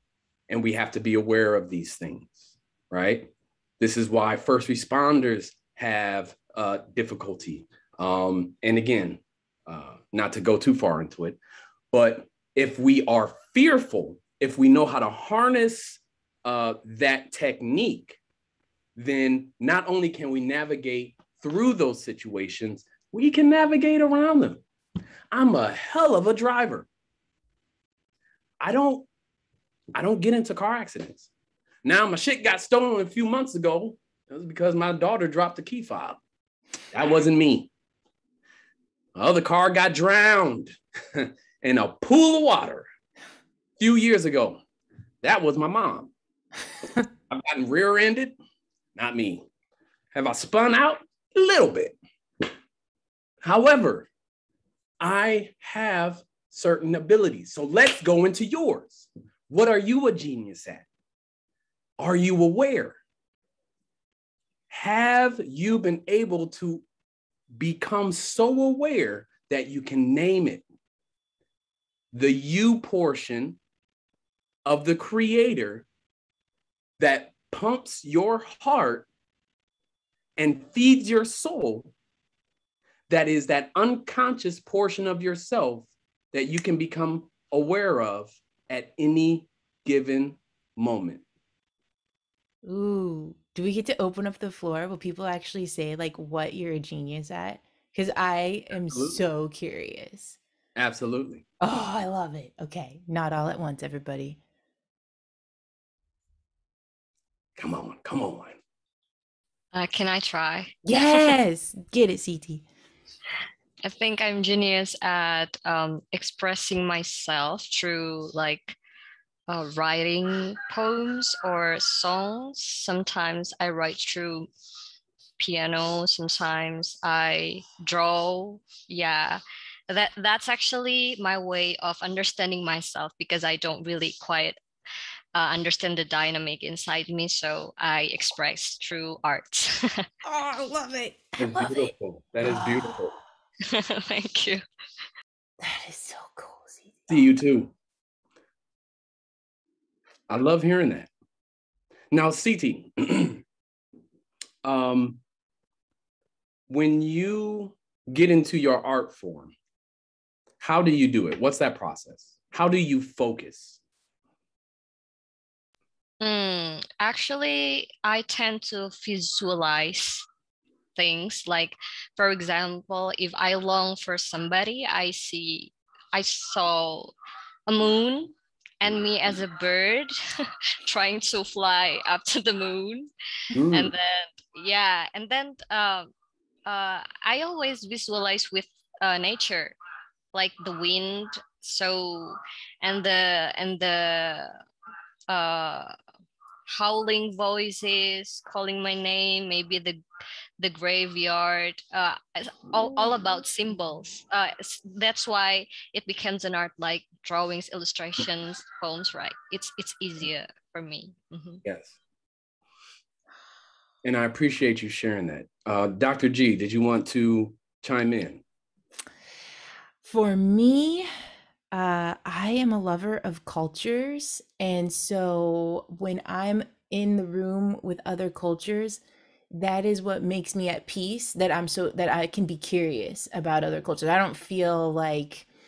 And we have to be aware of these things, right? This is why first responders have uh, difficulty. Um, and again, uh, not to go too far into it, but if we are fearful, if we know how to harness uh, that technique, then not only can we navigate through those situations, we can navigate around them. I'm a hell of a driver. I don't, I don't get into car accidents. Now my shit got stolen a few months ago. It was because my daughter dropped the key fob. That wasn't me. My other car got drowned in a pool of water a few years ago. That was my mom. I've gotten rear-ended, not me. Have I spun out? A little bit. However, I have certain abilities. So let's go into yours. What are you a genius at? Are you aware? Have you been able to become so aware that you can name it? the you portion of the creator that pumps your heart and feeds your soul that is that unconscious portion of yourself that you can become aware of at any given moment. Ooh, do we get to open up the floor? Will people actually say like what you're a genius at? Because I am Absolutely. so curious. Absolutely. Oh, I love it. Okay, not all at once, everybody. Come on, come on. Uh, can I try? Yes, get it, CT. I think I'm genius at um, expressing myself through like uh, writing poems or songs. Sometimes I write through piano. Sometimes I draw. Yeah, that that's actually my way of understanding myself because I don't really quite uh, understand the dynamic inside me. So I express through art. Oh, I love it. That's love it. beautiful. That is beautiful. Thank you. That is so cozy. See you too. I love hearing that. Now, CT, um, when you get into your art form, how do you do it? What's that process? How do you focus? Mm, actually, I tend to visualize things. Like, for example, if I long for somebody, I see, I saw a moon and me as a bird trying to fly up to the moon. Mm, And then, yeah, and then uh, uh, I always visualize with uh, nature, like the wind. So, and the, and the, uh, howling voices calling my name maybe the the graveyard uh it's all, all about symbols uh that's why it becomes an art like drawings illustrations poems right it's it's easier for me Mhm. yes. And I appreciate you sharing that. Uh, Dr. G, did you want to chime in? For me, uh, I am a lover of cultures. And so when I'm in the room with other cultures, that is what makes me at peace that I'm so that I can be curious about other cultures. I don't feel like,